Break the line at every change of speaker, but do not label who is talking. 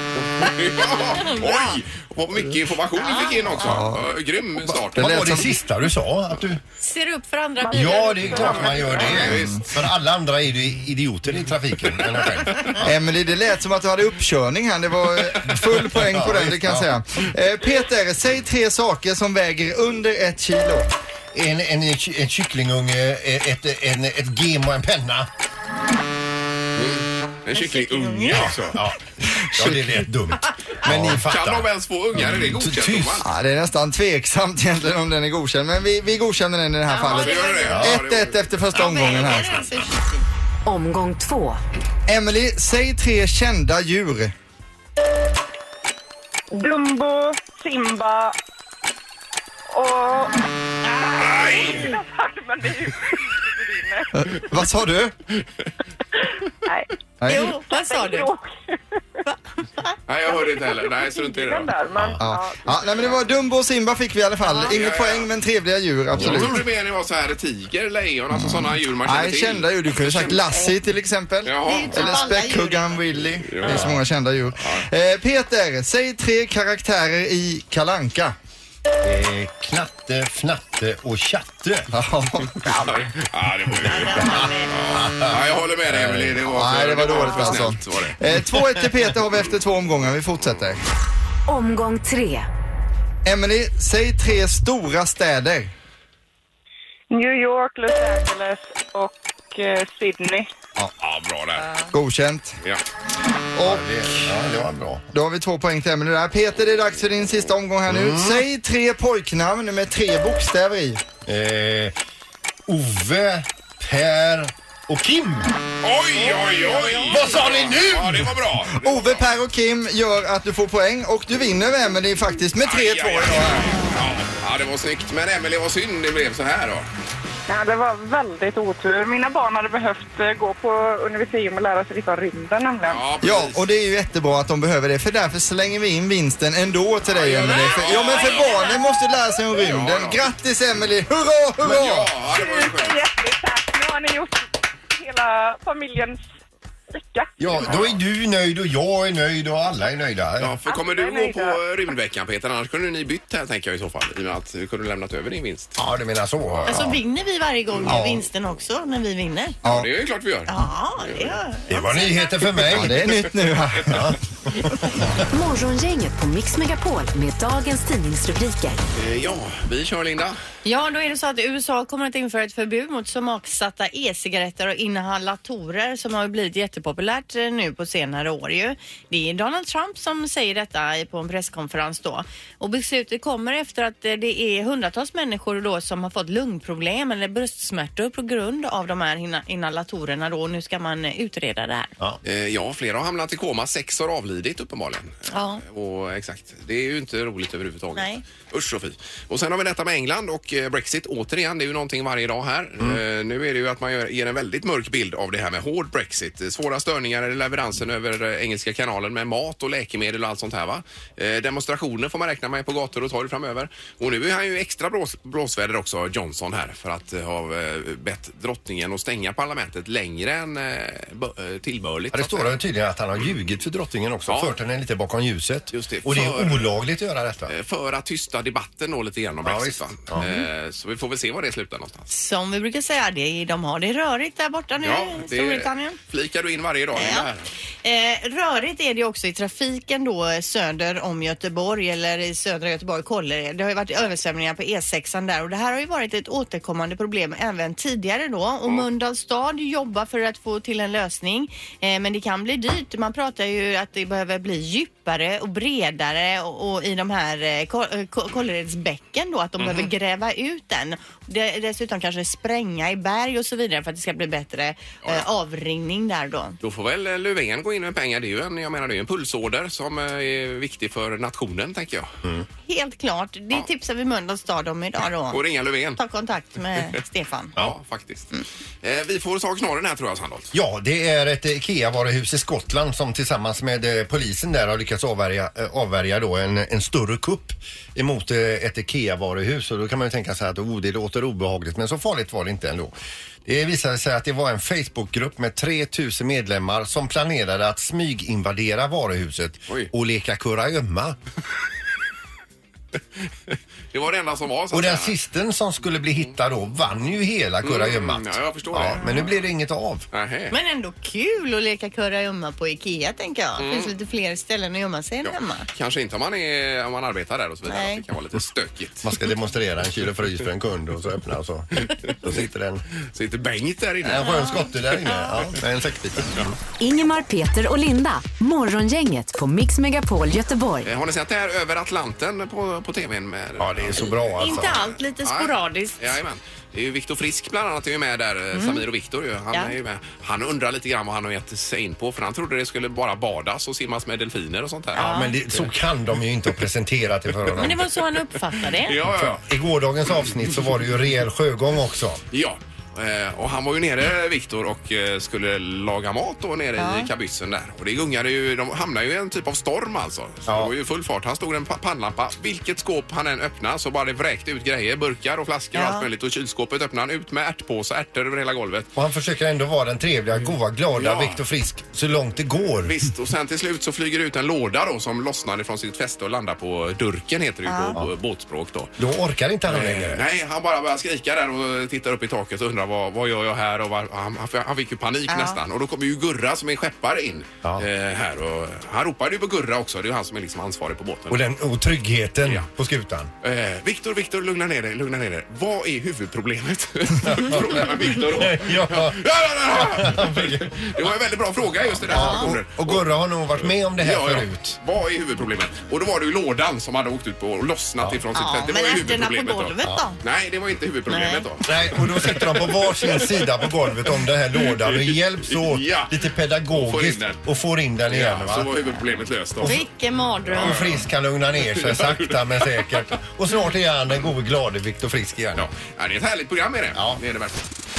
Ja, oj! Vad mycket information vi fick in också. Eh, Grym start.
Vad
lät
var det
som-
sista du sa? Att du...
Ser upp för andra bilar.
Ja, det är klart man gör
Ja,
det.
visst.
För alla andra är ju idioter i trafiken. än jag själv.
Emily, det lät som att du hade uppkörning här. Det var eh, full poäng på den, det kan jag säga. Eh, Peter, säg tre saker som väger under ett kilo.
En, en, en kycklingunge, eh, ett, en, ett gem och en penna.
En kycklingunge också.
Ja, ja det lät dumt. Men ni
Kan de
fattar.
ens få ungar? Är det godkänt,
Tyst.
domaren?
Ja, det är nästan tveksamt egentligen om den är godkänd, men vi, vi godkänner den i det här fallet.
det var det. Ja, det var
1-1
det.
efter första omgången här.
Omgång två.
Emily, säg tre kända djur.
Dumbo, Simba och...
Nej!
Men det är ju...
Vad sa du?
Nej,
Nej.
Jo, vad sa du?
Nej, jag hörde inte heller. Nej, strunt i det
Den
då.
där, men...
Ja.
Ja.
Ja, nej, men det var Dumbo och Simba fick vi i alla fall. Inget
Ja, ja.
poäng men trevliga djur,
Jag
absolut.
trodde mer ni var så här tiger, lejon, alltså sådana djur man känner
Nej,
till.
kända djur. Du kunde sagt Lassie till exempel.
Jaha.
Eller
Alla djur.
späckhuggaren Willy. Det är så många kända djur. Eh, Peter, säg tre karaktärer i Kalanka.
Eh, Knatte, fnatte och tjatte.
Ja,
Ja, det var ju... Ja, jag håller med dig, Emelie. Det var,
Nej, det var dåligt
för
alltså.
snällt, var det.
Eh, 2-1 till Peter har vi efter två omgångar. Vi fortsätter.
Omgång tre.
Emily, säg tre stora städer.
New York, Los Angeles och eh, Sydney.
Ja, bra där.
Godkänt.
Ja.
Och
Ja, det var bra.
då har vi två poäng till Emily där. Peter, det är dags för din sista omgång här
Mm.
nu. Säg tre pojknamn med tre bokstäver i.
Eh, Ove, Per och Kim.
Oj, oj, oj!
Vad sa ni nu?
Ja, det var bra.
Ove, Per och Kim gör att du får poäng och du vinner med Emily faktiskt med 3-2
Aj, aj, aj,
idag.
Ja, ja, det var snyggt. Men Emelie, vad synd det blev så här då.
Ja, det var väldigt otur. Mina barn hade behövt eh, gå på universitet och lära sig lite om rymden nämligen.
Ja,
precis.
och det är ju jättebra att de behöver det för därför slänger vi in vinsten ändå till dig Emelie. För- Ja, men för barnen måste lära sig om rymden.
ja.
Grattis Emelie! Hurra, hurra!
Ja, det var ju skönt.
Tusen hjärtligt tack! Nu har ni gjort hela familjens lycka.
Ja, då är du nöjd och jag är nöjd och alla är nöjda.
Ja, för kommer du
Alla är
gå på
nöjda.
eh, rymdveckan Peter? Annars kunde ni bytt här tänker jag i så fall. I och med att du kunde lämnat över din vinst.
Ja, du menar så.
Men så Alltså, vinner vi varje gång
Ja.
vinsten också när vi vinner.
Ja.
Det är ju klart vi gör.
Ja, det gör
Det var nyheter för mig.
Ja, det är nytt nu här.
Morgongänget på Mix Megapol med dagens tidningsrubriker.
Eh, Ja, vi kör Linda.
Ja, då är det så att USA kommer att införa ett förbud mot smaksatta e-cigaretter och inhalatorer som har blivit jättepopulärt eh, nu på senare år ju. Det är Donald Trump som säger detta i- på en presskonferens då. Och beslutet kommer efter att eh, det är hundratals människor då som har fått lungproblem eller bröstsmärtor på grund av de här inha- inhalatorerna då. Nu ska man eh, utreda det här.
Eh, Ja, flera har hamnat i koma. Sex har avlidit ensidigt uppenbarligen.
Ja.
Eh, Och exakt, det är ju inte roligt överhuvudtaget.
Nej.
Usch och fy. Och sen har vi detta med England och eh, Brexit återigen. Det är ju någonting varje dag här.
Mm.
Eh, Nu är det ju att man gör, ger en väldigt mörk bild av det här med hård Brexit. Eh, Svåra störningar i leveransen över eh, Engelska kanalen med mat och läkemedel och allt sånt här va. Eh, Demonstrationer får man räkna med på gator och torg framöver. Och nu är han ju extra blås, blåsväder också, Johnson här, för att eh, ha eh, bett drottningen att stänga parlamentet längre än eh, bö- eh, tillbörligt.
Ja, det
så att
står ju tydligen att han har ljugit för drottningen också.
Ja.
Fört henne lite bakom ljuset.
Just det,
Och det är
för-
olagligt att göra detta.
Eh, för att tysta debatten då lite grann om
Ja,
Brexit.
visst.
va?
Ja.
Eh, Så vi får väl se var det slutar någonstans.
Som vi brukar säga, det, de har det rörigt där borta nu i Storbritannien.
flikar du in varje dag. det
Ja.
här.
Eh, rörigt är det också i trafiken då eh, söder om Göteborg eller i södra Göteborg, Kållered. Det har ju varit översvämningar på E6 där och det här har ju varit ett återkommande problem även tidigare då och Mölndals stad jobbar för att få till en lösning eh, men det kan bli dyrt. Man pratar ju att det behöver bli djupare och bredare och, och i de här eh, Ko- eh, Ko- Kålleredsbäcken då att de behöver gräva ut den. De, dessutom kanske spränga i berg och så vidare för att det ska bli bättre eh, avringning där då.
Då får väl eh, Löfven gå in med pengar. Det är ju en, jag menar, det är ju en pulsorder som eh, är viktig för nationen, tänker
Mm.
jag.
Helt klart. Det tipsar vi Mölndals stad om idag
Och
då.
ringa Löfven.
Ta kontakt med Stefan.
Ja, faktiskt.
Mm.
Eh, vi får ta knorren här, tror jag, Sandholt.
Ja, det är ett eh, IKEA-varuhus i Skottland som tillsammans med eh, polisen där har lyckats avvärja, eh, avvärja då en, en större kupp emot eh, ett IKEA-varuhus. Och då kan man ju tänka sig att oh, det låter obehagligt, men så farligt var det inte ändå. Det visade sig att det var en Facebookgrupp med 3000 medlemmar som planerade att smyginvadera varuhuset
Oj.
och leka kurragömma.
Det var det enda som var. Så
Och
att
den
säga.
sisten som skulle bli hittad då vann ju hela kurragömmat.
Mm, ja, jag förstår det.
Men nu blir det inget av.
Nähä.
Men ändå kul att leka kurragömma på Ikea tänker jag. Det
Mm.
finns lite fler ställen att gömma sig än hemma.
Kanske inte om man, är, om man arbetar där och så vidare.
Nej.
Det kan vara lite stökigt.
Man ska demonstrera en kilo frys för en kund och så öppnar och så. Då sitter den.
Sitter Bengt där inne.
En skön skotte där inne. Ja, med en sexbit.
Ingemar, Peter och Linda. Morgongänget på Mix Megapol Göteborg.
Eh, Har ni sett det här över Atlanten på, på tvn? Med,
Ja, det är så bra alltså.
Inte allt, lite
Nej.
sporadiskt.
Jajamän. Det är ju Viktor Frisk bland annat är ju med där. eh, Samir och Viktor ju. Han
Mm. Ja.
är ju med. Han undrar lite grann vad han har gett sig in på för han trodde det skulle bara badas och simmas med delfiner och sånt där.
Ja, men det, så kan de ju inte ha presenterat det för
Men det
honom.
var så han uppfattade det.
Ja, ja,
I gårdagens avsnitt så var det ju rejäl sjögång också.
ja. Eh, Och han var ju nere, Viktor, och eh, skulle laga mat då nere i kabyssen där. Och det gungade ju, de hamnade ju i en typ av storm alltså. Så
Ja.
det var ju full fart. Han stod i en pa- pannlampa. Vilket skåp han än öppnade så bara det vräkte ut grejer. Burkar och flaskor och
Ja.
allt möjligt. Och kylskåpet öppnade han ut med ärtpåsar, ärtor över hela golvet.
Och han försöker ändå vara den trevliga, goa, glada
Ja.
Viktor Frisk så långt det går.
Visst, och sen till slut så flyger det ut en låda då som lossnar ifrån sitt fäste och landar på durken heter det ju på, på båtspråk då.
Då orkar inte han
Eh,
längre.
Nej, han bara börjar skrika där och tittar upp i taket och undrar vad, vad gör jag här och var, han, han- han fick ju panik nästan. Och då kommer ju Gurra som är skeppare in
Ja.
eh, här och han ropade ju på Gurra också. Det är ju han som är liksom ansvarig på båten.
Och den och tryggheten
Ja.
på skutan.
Eh, Viktor, Viktor, lugna ner dig, lugna ner dig. Vad är huvudproblemet? Frågar Viktor då.
Ja.
Ja, ja, ja, ja. Det var en väldigt bra fråga just i den här situationen.
Och, och Gurra har nog varit med om det här
Ja, ja.
förut.
Vad är huvudproblemet? Och då var det ju lådan som hade åkt ut på och lossnat ifrån sitt
Ja,
fält. Det var
men
ju
ärtorna
huvudproblemet
på golvet då?
Nej, det var inte huvudproblemet
Nej.
då.
Nej, och då sitter de på varsin sida på golvet om den här lådan och hjälps åt
Ja.
lite
Och får in
pedagogiskt
den.
och får in den igen.
Ja, så
va?
var huvudproblemet löst då.
Vilken mardröm.
Och Frisk kan lugna ner sig sakta men säkert. Och snart är han den gode glade Viktor Frisk igen.
Ja, Ja, det är ett härligt program är det.
Ja.
det, är det verkligen.